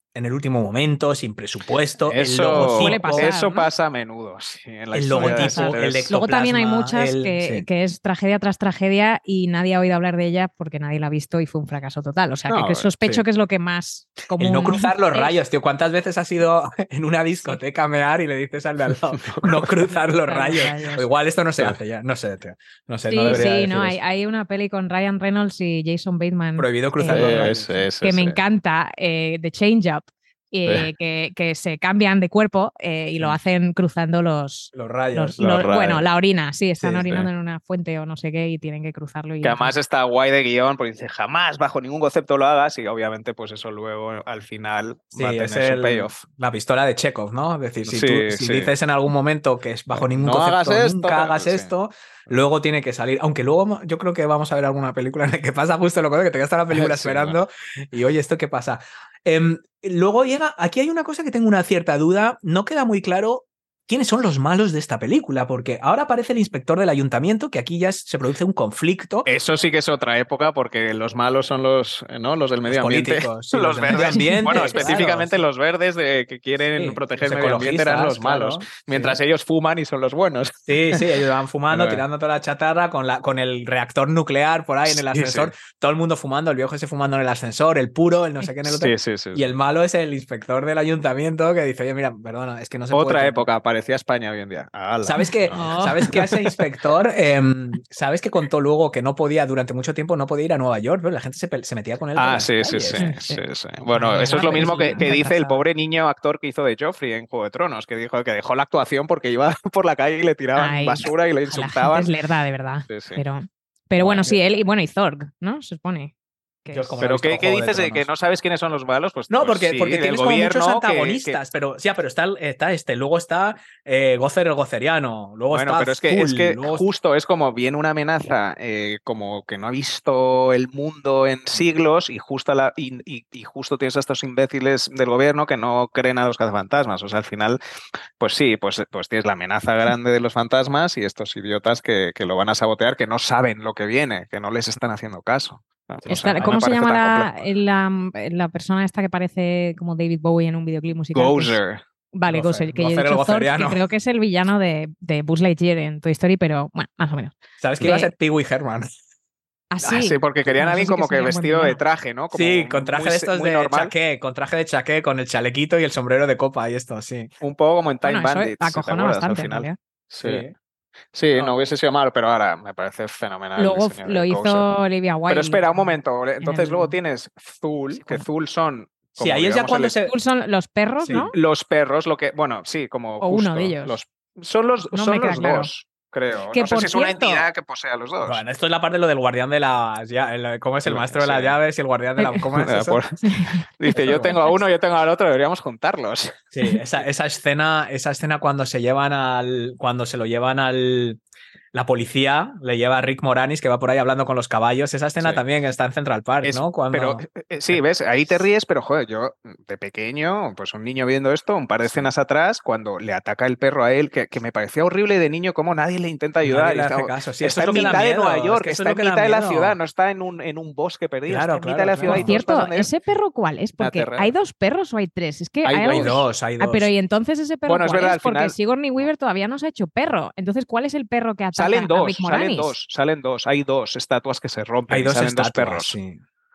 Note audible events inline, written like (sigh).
en el último momento, sin presupuesto. el Eso, logotipo, Suele pasar, eso ¿no? pasa a menudo. sí, en la El logotipo, el. Luego también hay muchas el- que, sí. que es tragedia tras tragedia y nadie ha oído hablar de ella porque nadie la ha visto y fue un fracaso total. O sea, que- No, que, sospecho sí. que es lo que más común El no cruzar los es. rayos, tío. ¿Cuántas veces has ido (laughs) en una discoteca a mear y le dices al de al lado, (laughs) no cruzar los rayos? O igual esto no se hace ya. No sé, tío. No sé, Sí, no sí, no, hay, una peli con Ryan Reynolds y Jason Bateman Prohibido cruzar Eh, los rayos. ese, ese, que me encanta, eh, The Change eh, (laughs) que, que se cambian de cuerpo eh, y lo Mm. hacen cruzando los, Los rayos. los- los- rayos. bueno, la orina, sí, están Sí, sí. orinando en una fuente o no sé qué y tienen que cruzarlo. Y Que además está guay de guion, porque dice jamás bajo ningún concepto lo hagas, y obviamente, pues eso luego al final Sí, va a tener es su el- payoff. la pistola de Chekhov, ¿no? Es decir, si, Sí, tú, si sí. dices en algún momento que es bajo ningún No concepto, hagas esto, nunca hagas sí. esto, luego tiene que salir. Aunque luego yo creo que vamos a ver alguna película en la que pasa justo lo que te quedas toda la película (laughs) Sí, esperando y oye, ¿esto qué pasa? Em, luego llega, aquí hay una cosa que tengo una cierta duda, no queda muy claro quiénes son los malos de esta película, porque ahora aparece el inspector del ayuntamiento, que aquí ya es- se produce un conflicto. Eso sí que es otra época, porque los malos son los, eh, ¿no? los del medio Los ambiente. políticos, (laughs) los, verdes. ambiente, bueno, específicamente los verdes de, que quieren Sí, proteger el medio ambiente eran los malos. claro, Mientras sí. ellos fuman y son los buenos. Sí, sí, ellos van (laughs) fumando, tirando toda la chatarra con, la, con el reactor nuclear por ahí en el ascensor. sí. Todo el mundo fumando, el viejo ese fumando en el ascensor, el puro, el no sé qué en el otro. Sí, sí, sí. Y el malo es el inspector del ayuntamiento que dice, oye, mira, perdona, es que no se puede Otra tener". época, parecía España hoy en día. ¿Sabes que, No. ¿Sabes que a ese inspector, (laughs) em, sabes que contó luego que no podía, durante mucho tiempo, no podía ir a Nueva York, pero la gente se, metía con él. Ah, sí, sí, sí, Sí. (laughs) sí, sí. Bueno, Ah, eso es lo mismo que, dice el pobre niño actor que hizo de Joffrey en Juego de Tronos, que dijo que dejó la actuación porque iba (laughs) por la calle y le tiraban Ay, basura y le insultaban. es lerda, de verdad. Sí, sí. Pero, pero bueno, sí, él y bueno, y Zorg, ¿no? Se supone. Que Yo como Pero ¿qué, dices de, que no sabes quiénes son los malos? Pues No, pues porque, sí, porque tienes como muchos gobierno que- que- antagonistas, pero sí, pero está, está este, luego está eh, Gozer el Goceriano, luego Bueno, está pero es que, es que luego justo es como viene una amenaza eh, como que no ha visto el mundo en siglos y justo, la, y, y- y justo tienes a estos imbéciles del gobierno que no creen a los cazafantasmas. O sea, al final, pues sí, pues, pues tienes la amenaza grande de los fantasmas y estos idiotas que, que lo van a sabotear, que no saben lo que viene, que no les están haciendo caso. ¿Cómo se llama la, complejo. la, la persona esta que parece como David Bowie en un videoclip musical? Que es- Gozer. Vale, Gozer, Gozer, que yo he Gozer dicho que goceriano. creo que es el villano de, de Buzz Lightyear en Toy Story, pero bueno, más o menos. ¿Sabes que iba a ser Pee Wee Herman? Así. Ah, sí, porque querían Bueno, a alguien que como que vestido de traje, ¿no? Como sí, con traje muy de estos de normal, chaqué, con traje de chaqué, con el chalequito y el sombrero de copa y esto, sí. Un poco como en Time Bueno, Bandits. Al bastante, en final. Sí. Sí, No. no hubiese sido malo, pero ahora me parece fenomenal. Luego lo hizo Olivia Wilde. Pero espera un momento. Entonces luego tienes Zul, Sí, que como- Zul son. Sí, ahí es ya cuando el- se... Cool son los perros, Sí. ¿no? Los perros, lo que. Bueno, sí, como. O uno de ellos. Los, son los, No son los claro. dos, creo. Que no sé si es una entidad que posea a los dos. Bueno, esto es la parte de lo del guardián de las llaves. ¿Cómo es el Sí, maestro de las sí. llaves y el guardián de la... ¿Cómo es (laughs) eso? por- Dice, yo tengo a uno, yo tengo al otro, deberíamos juntarlos. Sí, esa, esa escena, esa escena cuando se llevan al. Cuando se lo llevan al. La policía le lleva a Rick Moranis, que va por ahí hablando con los caballos. Esa escena Sí. también está en Central Park, Es- ¿no? Cuando... Pero eh, eh, sí, ves, ahí te ríes, pero joder, yo de pequeño, pues un niño viendo esto, un par de escenas atrás, cuando le ataca el perro a él, que, que me parecía horrible de niño cómo nadie le intenta Nadie ayudar. le está- caso. Sí, está en mitad de Nueva es York, que está en mitad de la ciudad, no está en un, en un bosque perdido, Claro, está en mitad claro, de la ciudad. Por cierto, ¿ese perro cuál es? Porque. ¿hay dos perros o hay tres? Es que Hay hay, Hay algo- dos, hay dos. Ah, pero y entonces ese perro Bueno, es cuál verdad, es? Porque final- Sigourney Weaver todavía no se ha hecho perro. Entonces, ¿cuál es el perro que ataca Salen dos, salen dos, salen dos. Hay dos estatuas que se rompen Hay y dos salen estatuas, dos perros. sí.